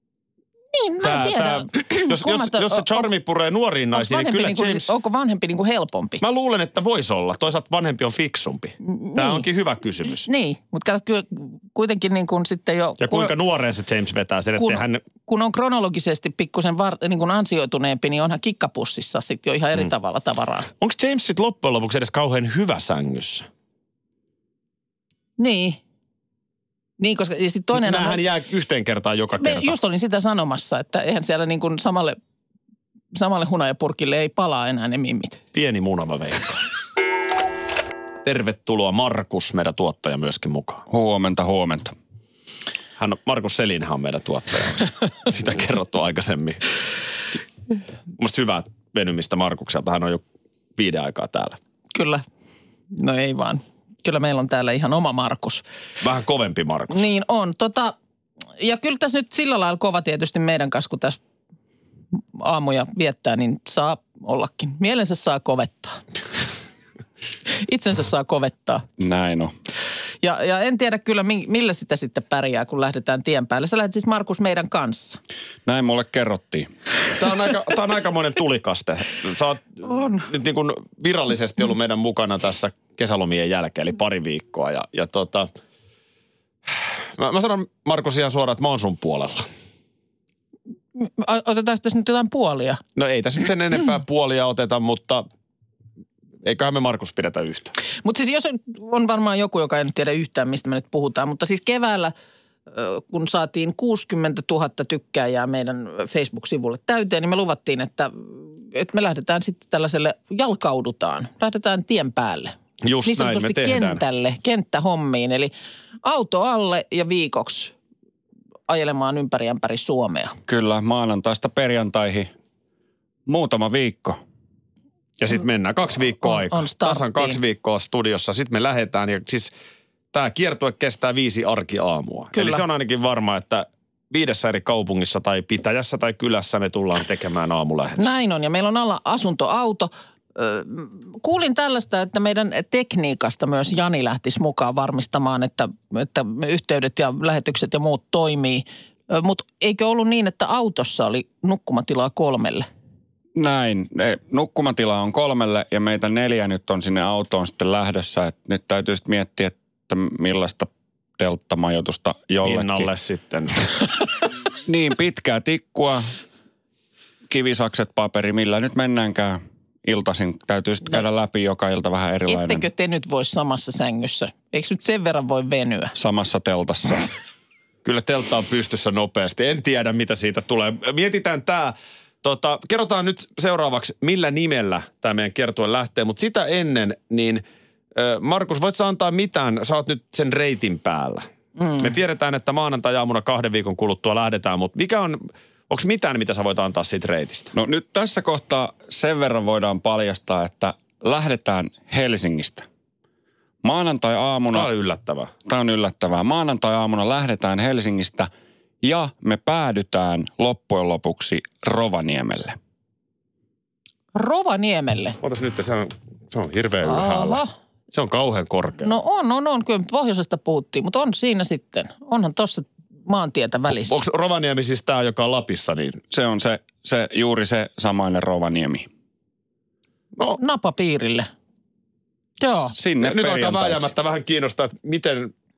Niin, mä en tiedä. jos, jos, Kummasta- jos se charmi puree nuoriin Onko naisiin, niin vanhempi kyllä niinku- James... Onko vanhempi niin kuin helpompi? Mä luulen, että voisi olla. Toisaalta vanhempi on fiksumpi. Tämä niin. onkin hyvä kysymys. Niin, mutta kato, kyllä kuitenkin niin kuin sitten jo... Ja kuinka nuoreen se James vetää sen, kun, että hän... kun on kronologisesti pikkusen var, niin kuin ansioituneempi, niin onhan kikkapussissa sitten jo ihan Mm. eri tavalla tavaraa. Onko James sitten loppujen lopuksi edes kauhean hyvä sängyssä? Niin. Niin, koska ja sitten toinen... Nämähän hän jää yhteen kertaan joka me, kerta. just olin sitä sanomassa, että eihän siellä niin kuin samalle, samalle hunajapurkille ei palaa enää ne mimmit. Pieni munava veikkaan. Tervetuloa Markus, meidän tuottaja myöskin mukaan. Huomenta, huomenta. Hän on, Markus Selinhän on meidän tuottaja. Sitä kerrottu aikaisemmin. Musta hyvää venymistä Markukselta. Hän on jo viiden aikaa täällä. Kyllä. No ei vaan. Kyllä meillä on täällä ihan oma Markus. Vähän kovempi Markus. Niin on. Tota, ja kyllä tässä nyt sillä lailla kova tietysti meidän kanssa, kun tässä aamuja viettää, niin saa ollakin. Mielensä saa kovettaa. Itsensä saa kovettaa. Näin on. Ja, ja en tiedä kyllä, mi- millä sitä sitten pärjää, kun lähdetään tien päälle. Sä lähdet siis Markus meidän kanssa. Näin mulle kerrottiin. Tämä on, aika, tämä on aikamoinen tulikaste. Sä oot on. nyt niin kuin virallisesti ollut meidän mukana tässä kesälomien jälkeen, eli pari viikkoa. Ja, ja tota, mä, mä sanon Markus ihan suoraan, että mä oon sun puolella. O- Otetaanko tässä nyt jotain puolia? No ei tässä nyt sen enempää puolia oteta, mutta eiköhän me Markus pidetä yhtä. Mutta siis jos on varmaan joku, joka ei nyt tiedä yhtään, mistä me nyt puhutaan, mutta siis keväällä ö, kun saatiin 60 000 tykkääjää meidän Facebook-sivulle täyteen, niin me luvattiin, että, että me lähdetään sitten tällaiselle, jalkaudutaan, lähdetään tien päälle. Just niin näin me sanotusti tehdään. kentälle, kenttähommiin, eli auto alle ja viikoksi ajelemaan ympäri ämpäri Suomea. Kyllä, maanantaista perjantaihin muutama viikko. Ja sitten mennään kaksi viikkoa On- aikaa. on starttiin. Tasan kaksi viikkoa studiossa. Sitten me lähdetään ja siis tämä kiertue kestää viisi arkiaamua. Kyllä. Eli se on ainakin varma, että viidessä eri kaupungissa tai pitäjässä tai kylässä me tullaan tekemään aamulähetys. Näin on, ja meillä on alla asuntoauto. Ö, Kuulin tällaista, että meidän tekniikasta myös Jani lähtisi mukaan varmistamaan, että, että yhteydet ja lähetykset ja muut toimii. Mutta eikö ollut niin, että autossa oli nukkumatilaa kolmelle? Näin. E, Nukkumatila on kolmelle ja meitä neljä nyt on sinne autoon sitten lähdössä. Et nyt täytyy sitten miettiä, että millaista telttamajoitusta jollekin. Innalle sitten. Niin, pitkää tikkua, kivisakset, paperi, millä nyt mennäänkään iltaisin. Täytyy sitten käydä läpi joka ilta vähän erilainen. Ettekö te nyt voi samassa sängyssä? Eikö nyt sen verran voi venyä? Samassa teltassa. Kyllä teltta on pystyssä nopeasti. En tiedä, mitä siitä tulee. Mietitään tämä. Tota, kerrotaan nyt seuraavaksi, millä nimellä tämä meidän kiertue lähtee. Mutta sitä ennen, niin ö, Markus, voit sä antaa mitään? Sä oot nyt sen reitin päällä. Mm. Me tiedetään, että maanantai-aamuna kahden viikon kuluttua lähdetään, mutta mikä on, onko mitään, mitä sä voit antaa siitä reitistä? No nyt tässä kohtaa sen verran voidaan paljastaa, että lähdetään Helsingistä. Tämä Maanantai-aamuna, oli yllättävää. tämä on yllättävää, maanantai-aamuna lähdetään Helsingistä ja me päädytään loppujen lopuksi Rovaniemelle. Rovaniemelle. Otas nyt, se on, se on hirveän Aha. ylhäällä. Se on kauhean korkea. No on, on, on. Kyllä nyt pohjoisesta puhuttiin, mutta on siinä sitten. Onhan tuossa maantietä välissä. Onko Rovaniemi siis tämä, joka on Lapissa, niin Se on se, se juuri se samainen Rovaniemi. No, napapiirille. Joo. Sinne nyt alkaa perjantaiksi. vääjäämättä vähän kiinnostaa, että miten,